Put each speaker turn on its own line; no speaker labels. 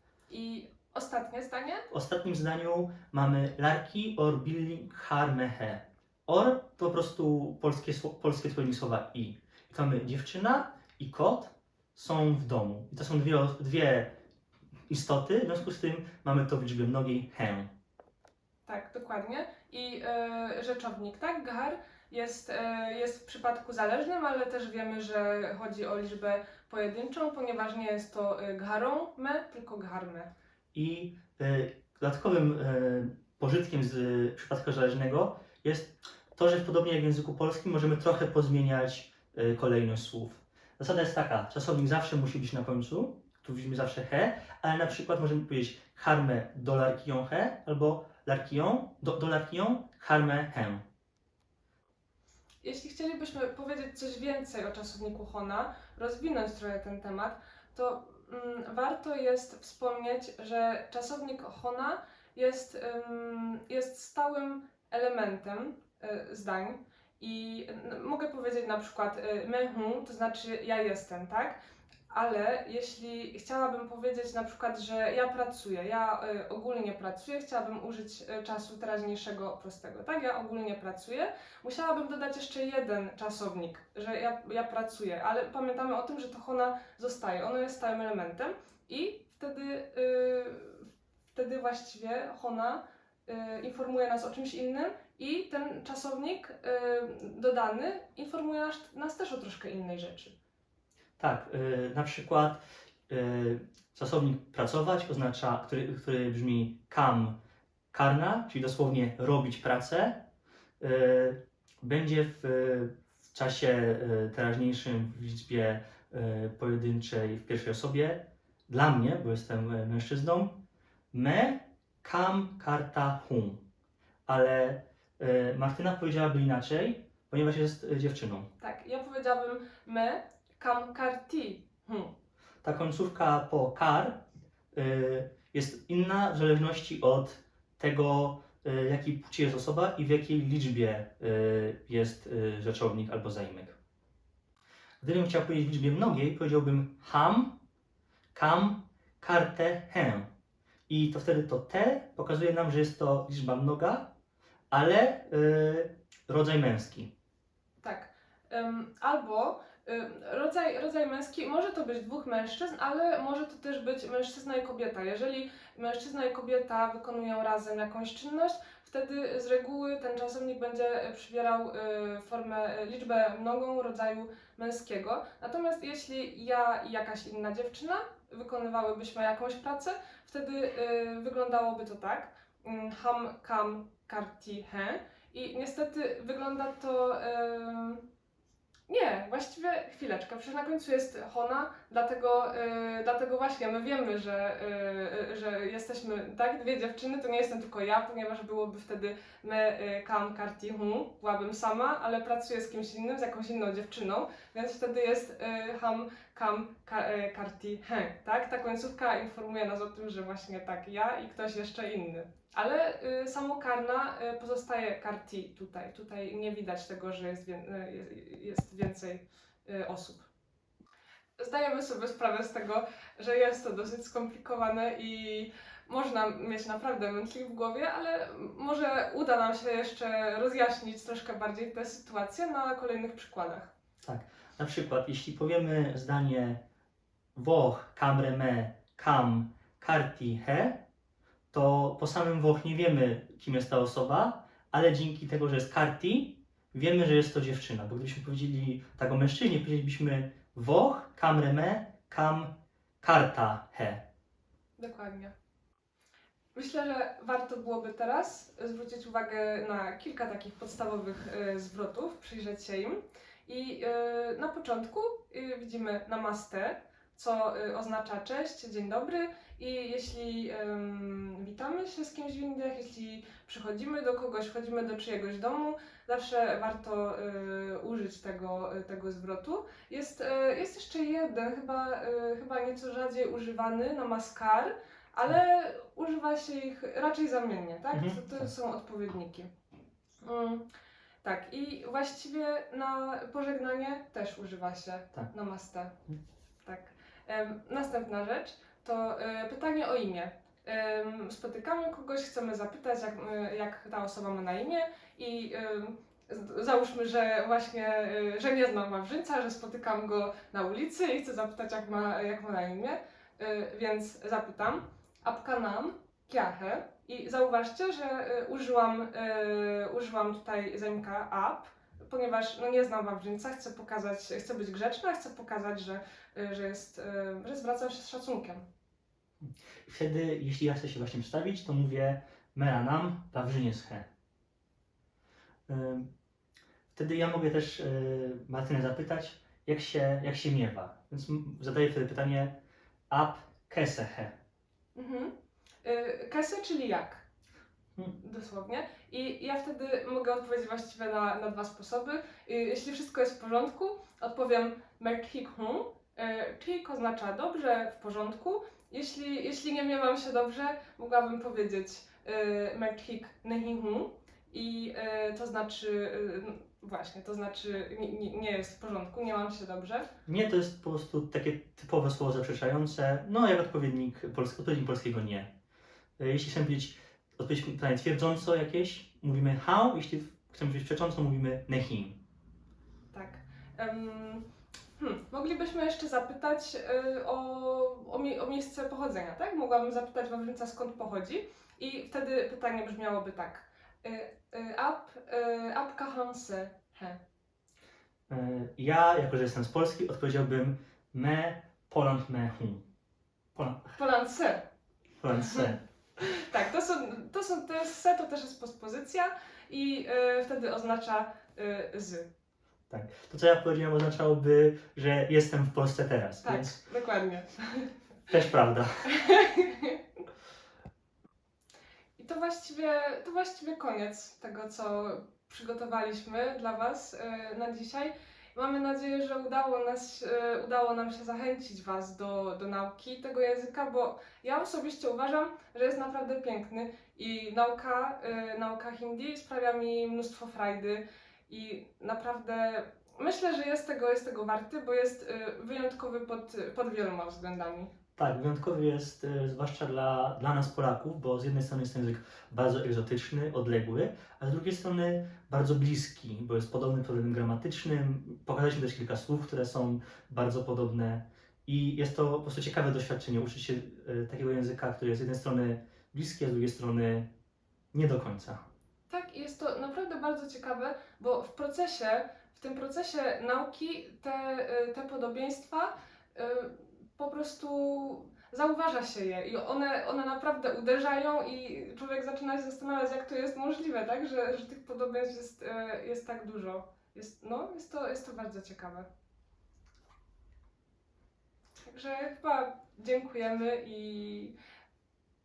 I ostatnie zdanie.
W ostatnim zdaniu mamy larki or billing har mehe. Or to po prostu polskie, polskie tworzenie słowa i. I mamy dziewczyna i kot są w domu. I to są dwie, dwie istoty, w związku z tym mamy to w liczbie mnogiej he.
Tak, dokładnie. I e, rzeczownik, tak, gar jest, e, jest w przypadku zależnym, ale też wiemy, że chodzi o liczbę pojedynczą, ponieważ nie jest to e, garą me, tylko garme.
I y, dodatkowym y, pożytkiem z y, przypadku zależnego jest to, że podobnie jak w języku polskim możemy trochę pozmieniać y, kolejność słów. Zasada jest taka, czasownik zawsze musi być na końcu, tu widzimy zawsze he, ale na przykład możemy powiedzieć harme do larkion he albo larkion do, do harme hem.
Jeśli chcielibyśmy powiedzieć coś więcej o czasowniku Hona, rozwinąć trochę ten temat, to mm, warto jest wspomnieć, że czasownik Hona jest, ym, jest stałym elementem y, zdań. I mogę powiedzieć na przykład y, my to znaczy ja jestem, tak? Ale jeśli chciałabym powiedzieć na przykład, że ja pracuję, ja y, ogólnie pracuję, chciałabym użyć czasu teraźniejszego prostego, tak? Ja ogólnie pracuję, musiałabym dodać jeszcze jeden czasownik, że ja, ja pracuję, ale pamiętamy o tym, że to Hona zostaje, ono jest stałym elementem i wtedy, y, wtedy właściwie Hona y, informuje nas o czymś innym i ten czasownik y, dodany informuje nas, nas też o troszkę innej rzeczy.
Tak, y, na przykład y, czasownik pracować oznacza, który, który brzmi kam karna, czyli dosłownie robić pracę, y, będzie w, w czasie y, teraźniejszym w liczbie y, pojedynczej w pierwszej osobie. Dla mnie, bo jestem y, mężczyzną, me kam karta hum. Ale y, Martyna powiedziałaby inaczej, ponieważ jest y, dziewczyną.
Tak, ja powiedziałabym me kam karti.
Ta końcówka po kar y, jest inna w zależności od tego, y, jakiej płci jest osoba i w jakiej liczbie y, jest y, rzeczownik albo zaimek. Gdybym chciał powiedzieć w liczbie mnogiej, powiedziałbym ham, kam, kartę, hem. I to wtedy to te pokazuje nam, że jest to liczba mnoga, ale y, rodzaj męski.
Tak. Ym, Albo ym, rodzaj, rodzaj męski, może to być dwóch mężczyzn, ale może to też być mężczyzna i kobieta. Jeżeli mężczyzna i kobieta wykonują razem jakąś czynność, wtedy z reguły ten czasownik będzie przybierał y, formę, y, liczbę mnogą rodzaju męskiego. Natomiast jeśli ja i jakaś inna dziewczyna wykonywałybyśmy jakąś pracę, wtedy y, wyglądałoby to tak. Mm, Ham, kam, karti, he. I niestety wygląda to. em, nie, właściwie chwileczkę, przecież na końcu jest Hona, dlatego, y, dlatego właśnie my wiemy, że, y, y, że jesteśmy, tak, dwie dziewczyny, to nie jestem tylko ja, ponieważ byłoby wtedy y, kam, karti, hu, byłabym sama, ale pracuję z kimś innym, z jakąś inną dziewczyną, więc wtedy jest y, ham, kam, ka, y, karti, he, tak? Ta końcówka informuje nas o tym, że właśnie tak, ja i ktoś jeszcze inny. Ale y, samo karna y, pozostaje karti tutaj. Tutaj nie widać tego, że jest, wię- y, jest- więcej y, osób. Zdajemy sobie sprawę z tego, że jest to dosyć skomplikowane i można mieć naprawdę mętlik w głowie, ale może uda nam się jeszcze rozjaśnić troszkę bardziej tę sytuację na kolejnych przykładach.
Na przykład, jeśli powiemy zdanie Włoch, kamreme, kam, karti, he, to po samym Włoch nie wiemy, kim jest ta osoba, ale dzięki tego, że jest karti, wiemy, że jest to dziewczyna. Bo gdybyśmy powiedzieli tak o mężczyźnie, powiedzielibyśmy Włoch, kamreme, kam, karta, he.
Dokładnie. Myślę, że warto byłoby teraz zwrócić uwagę na kilka takich podstawowych e, zwrotów, przyjrzeć się im. I e, na początku e, widzimy namaste, co e, oznacza cześć, dzień dobry. I jeśli witamy się z kimś w Indiach, jeśli przychodzimy do kogoś, wchodzimy do czyjegoś domu, zawsze warto użyć tego, tego zwrotu. Jest, jest jeszcze jeden, chyba, chyba nieco rzadziej używany, namaskar, ale używa się ich raczej zamiennie, tak?
Mhm,
To, to
tak.
są odpowiedniki. Tak, i właściwie na pożegnanie też używa się
Tak.
namaste.
Mhm.
Tak. Em, następna rzecz to e, pytanie o imię. Em, spotykamy kogoś, chcemy zapytać, jak, e, jak ta osoba ma na imię i em, z- załóżmy, że właśnie, e, że nie znam Wawrzyńca, że spotykam go na ulicy i chcę zapytać, jak ma, jak ma na imię, E, więc zapytam, apka nam, kiahe i zauważcie, że e, użyłam, e, użyłam tutaj zaimka ap, ponieważ no, nie znam Wawrzyńca, chcę pokazać, chcę być grzeczna, chcę pokazać, że, e, że, jest, że zwracam się z szacunkiem.
Wtedy, jeśli ja chcę się właśnie przedstawić, to mówię Meranam Wawrzyniec He. Wtedy ja mogę też y, Martynę zapytać, jak się, jak się miewa. Więc zadaję wtedy pytanie Ap Kese He.
Mhm. E, Kese, czyli jak?
Hmm.
Dosłownie. I ja wtedy mogę odpowiedzieć właściwie na, na dwa sposoby. Y, Jeśli wszystko jest w porządku, odpowiem merkhik hun. Tik oznacza dobrze, w porządku. Jeśli, jeśli nie miewam się dobrze, mogłabym powiedzieć merkhik nehi hun. I y, to znaczy, y, właśnie, to znaczy nie, nie, jest w porządku, nie mam się dobrze.
Nie, to jest po prostu takie typowe słowo zaprzeczające, no jak odpowiednik, pols- odpowiednik polskiego nie. Y, Jeśli chcemy powiedzieć odpowiedź pytanie twierdząco jakieś, mówimy how, jeśli chcemy powiedzieć przecząco, mówimy nehi.
Tak. Em, hmm, moglibyśmy jeszcze zapytać y, o, o, mie- o miejsce pochodzenia, tak? Mogłabym zapytać Wawrzyńca skąd pochodzi i wtedy pytanie brzmiałoby tak. Y, y, Ap, y, ap kahanse he.
E, Ja, jako że jestem z Polski, odpowiedziałbym me Poland me hun. Poland,
Polandse.
Poland se.
Tak, to są, to są, to jest se, to też jest postpozycja i y, wtedy oznacza y, z.
To, co ja powiedziałem, oznaczałoby, że jestem w Polsce teraz,
Tak,
więc
dokładnie.
też prawda.
I to właściwie, to właściwie koniec tego, co przygotowaliśmy dla Was e, na dzisiaj. Mamy nadzieję, że udało, nas, e, udało nam się zachęcić Was do, do nauki tego języka, bo ja osobiście uważam, że jest naprawdę piękny i nauka, e, nauka hindi sprawia mi mnóstwo frajdy i naprawdę myślę, że jest tego, jest tego warty, bo jest e, wyjątkowy pod, pod wieloma względami.
Tak, wyjątkowy jest e, zwłaszcza dla, dla nas Polaków, bo z jednej strony jest to język bardzo egzotyczny, odległy, a z drugiej strony bardzo bliski, bo jest podobny pod względem gramatycznym. Pokazaliśmy też kilka słów, które są bardzo podobne i jest to po prostu ciekawe doświadczenie, uczyć się e, takiego języka, który jest z jednej strony bliski, a z drugiej strony nie do końca.
Tak, jest to naprawdę bardzo ciekawe, bo w procesie, w tym procesie nauki te, y, te podobieństwa y, po prostu zauważa się je i one, one naprawdę uderzają i człowiek zaczyna się zastanawiać, jak to jest możliwe, tak? Że, że tych podobieństw jest, y, jest tak dużo. Jest, no, jest to, jest to bardzo ciekawe. Także chyba dziękujemy i,